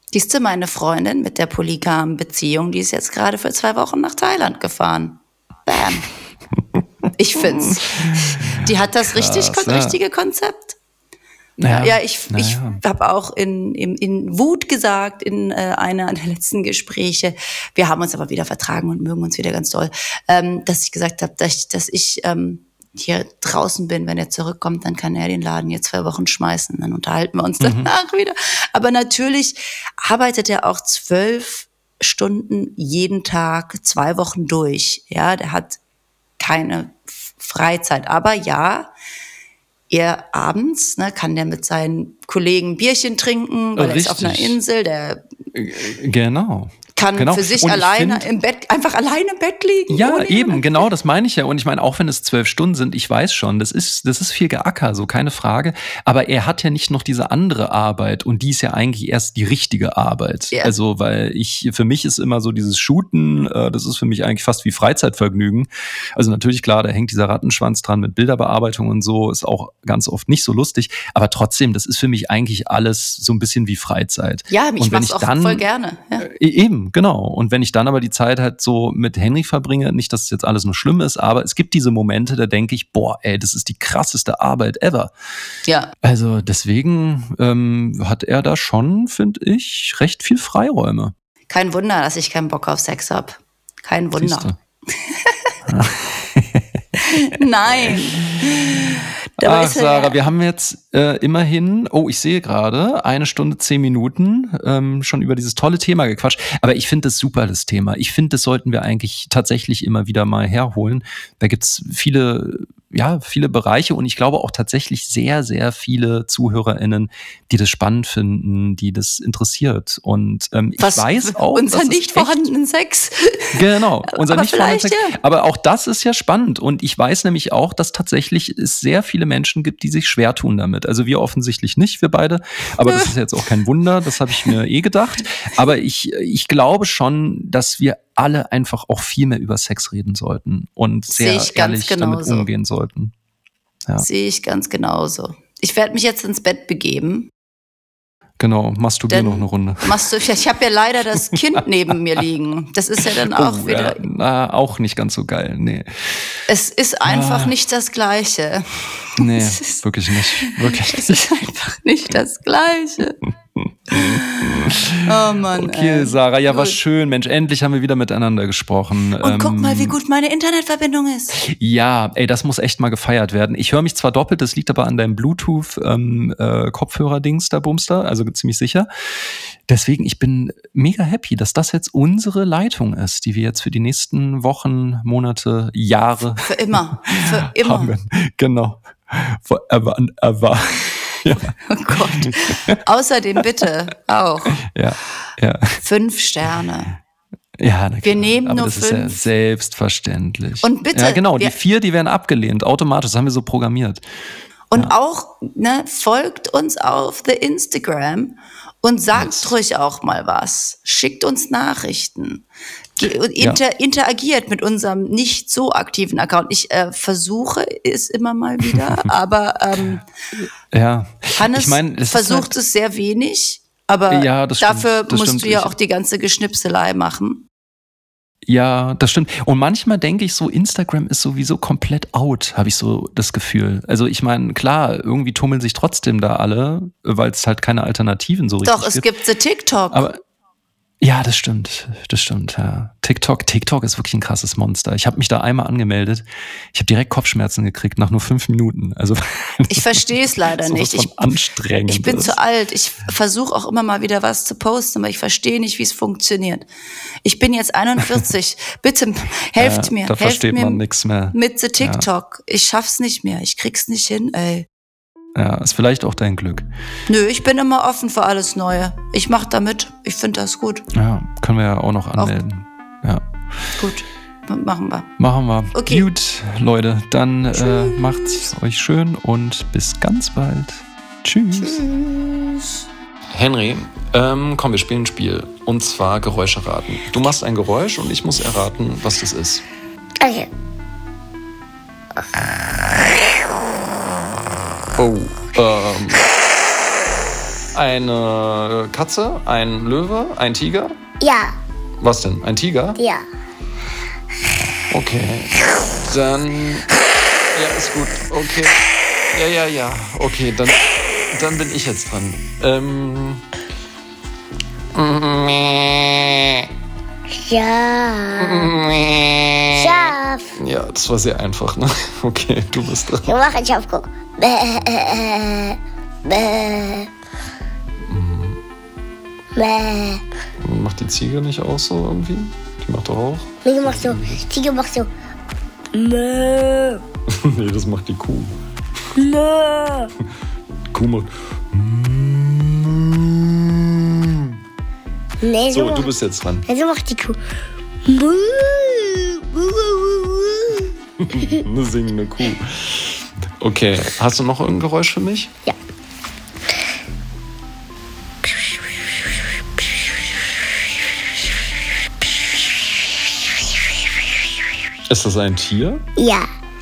Siehst du, meine Freundin mit der polygamen Beziehung, die ist jetzt gerade für zwei Wochen nach Thailand gefahren. Bam. Ich find's. Die hat das Krass, richtig, ja. richtige Konzept. Naja, ja, ich, naja. ich habe auch in, in, in Wut gesagt in äh, einer der letzten Gespräche, wir haben uns aber wieder vertragen und mögen uns wieder ganz doll, ähm, dass ich gesagt habe, dass ich, dass ich ähm, hier draußen bin, wenn er zurückkommt, dann kann er den Laden jetzt zwei Wochen schmeißen, dann unterhalten wir uns mhm. danach wieder. Aber natürlich arbeitet er auch zwölf Stunden jeden Tag, zwei Wochen durch. Ja, der hat keine Freizeit. Aber ja, er abends, ne, kann der mit seinen Kollegen Bierchen trinken, weil Richtig. er ist auf einer Insel, der Genau kann genau. für sich alleine find, im Bett, einfach alleine im Bett liegen. Ja, eben, genau, das meine ich ja. Und ich meine, auch wenn es zwölf Stunden sind, ich weiß schon, das ist, das ist viel Geacker, so keine Frage. Aber er hat ja nicht noch diese andere Arbeit und die ist ja eigentlich erst die richtige Arbeit. Ja. Also, weil ich, für mich ist immer so dieses Shooten, äh, das ist für mich eigentlich fast wie Freizeitvergnügen. Also natürlich, klar, da hängt dieser Rattenschwanz dran mit Bilderbearbeitung und so, ist auch ganz oft nicht so lustig. Aber trotzdem, das ist für mich eigentlich alles so ein bisschen wie Freizeit. Ja, ich mache auch dann, voll gerne. Ja. Äh, eben, genau. Und wenn ich dann aber die Zeit halt so mit Henry verbringe, nicht, dass es jetzt alles nur schlimm ist, aber es gibt diese Momente, da denke ich, boah, ey, das ist die krasseste Arbeit ever. Ja. Also deswegen ähm, hat er da schon, finde ich, recht viel Freiräume. Kein Wunder, dass ich keinen Bock auf Sex habe. Kein Wunder. Nein. Ach, Sarah, wir haben jetzt äh, immerhin, oh, ich sehe gerade, eine Stunde, zehn Minuten ähm, schon über dieses tolle Thema gequatscht. Aber ich finde das super, das Thema. Ich finde, das sollten wir eigentlich tatsächlich immer wieder mal herholen. Da gibt's viele ja, viele Bereiche und ich glaube auch tatsächlich sehr, sehr viele ZuhörerInnen, die das spannend finden, die das interessiert. Und ähm, Was, ich weiß auch. Unser nicht vorhandenen Sex. Genau, unser Aber nicht vorhandenen Sex. vielleicht, Aber auch das ist ja spannend. Und ich weiß nämlich auch, dass tatsächlich es sehr viele Menschen gibt, die sich schwer tun damit. Also wir offensichtlich nicht, wir beide. Aber das ist jetzt auch kein Wunder, das habe ich mir eh gedacht. Aber ich, ich glaube schon, dass wir alle einfach auch viel mehr über Sex reden sollten und sehr ehrlich damit umgehen sollten. Ja. Sehe ich ganz genauso. Ich werde mich jetzt ins Bett begeben. Genau, masturbier Denn- noch eine Runde. Machst du, ich habe ja leider das Kind neben mir liegen. Das ist ja dann auch Oh, wieder. ja, na, auch nicht ganz so geil. Nee, Es ist einfach Ah. nicht das Gleiche. nee, ist- wirklich nicht. Wirklich Es ist einfach nicht das Gleiche. Oh Mann. Okay, ey. Sarah, ja, war Gut. schön. Mensch, endlich haben wir wieder miteinander gesprochen. Und guck Ähm, mal, wie gut meine Internetverbindung ist. Ja, ey, das muss echt mal gefeiert werden. Ich höre mich zwar doppelt, das liegt aber an deinem Bluetooth-Kopfhörer-Dings da, Bumster, also ziemlich sicher. Deswegen, ich bin mega happy, dass das jetzt unsere Leitung ist, die wir jetzt für die nächsten Wochen, Monate, Jahre Für immer. Für immer. haben. Genau. Forever and ever. Ja, Oh Gott. Außerdem bitte auch ja, ja. fünf Sterne. Ja, na Wir nehmen Aber nur das ist ja fünf. selbstverständlich. Und bitte, Ja, genau. Die vier, die werden abgelehnt. Automatisch. Das haben wir so programmiert. Und auch ne, folgt uns auf the Instagram und sagt Yes. ruhig auch mal was. Schickt uns Nachrichten. Inter interagiert mit unserem nicht so aktiven Account. Ich äh, versuche es immer mal wieder, aber ähm, Ja. Hannes ich ist versucht halt- es sehr wenig. Aber Ja, dafür musst stimmt. du ja auch die ganze Geschnipselei machen. Ja, das stimmt. Und manchmal denke ich so, Instagram ist sowieso komplett out, habe ich so das Gefühl. Also ich meine, klar, irgendwie tummeln sich trotzdem da alle, weil es halt keine Alternativen so richtig Doch, es gibt. gibt the TikTok. Aber ja, das stimmt. Das stimmt, ja. TikTok, TikTok ist wirklich ein krasses Monster. Ich habe mich da einmal angemeldet. Ich habe direkt Kopfschmerzen gekriegt nach nur fünf Minuten. Also ich verstehe es leider nicht. Ich, anstrengend. ich bin ist. zu alt. Ich versuche auch immer mal wieder was zu posten, aber ich verstehe nicht, wie es funktioniert. Ich bin jetzt 41. Bitte helft Ja, mir. Da helft versteht mir man nichts mehr. mit the TikTok. Ich schaff's nicht mehr. Ich krieg's nicht hin, ey. Ja, ist vielleicht auch dein Glück. Nö, ich bin immer offen für alles Neue. Ich mach da mit. Ich finde das gut. Ja, können wir ja auch noch anmelden. Ja. Gut. Machen wir. Machen wir. Okay. Gut, Leute, dann äh, macht's euch schön und bis ganz bald. Tschüss. Henry, ähm, komm, wir spielen ein Spiel. Und zwar Geräusche raten. Du machst ein Geräusch und ich muss erraten, was das ist. Okay. Oh. Ähm, eine Katze, ein Löwe, ein Tiger? Ja, Was denn? Ein Tiger? ja. Okay. Dann. Ja, ist gut. Okay. Ja, ja, ja. Okay, dann, dann bin ich jetzt dran. Ähm. Ja. Schaf. Ja, das war sehr einfach, ne? Okay, du bist dran. Wir machen Schaf, guck. Bäh. Bäh. Bäh. Macht die Ziege nicht auch so irgendwie? Die macht doch auch. Tiger macht so. Tiger macht so. Mö. nee, das macht die Kuh. Mö. Kuh macht. Nee, so, So, du bist jetzt dran. so macht die Kuh. Eine singende Kuh. Okay, hast du noch irgendein Geräusch für mich? Ja. Ist das ein Tier? Ja.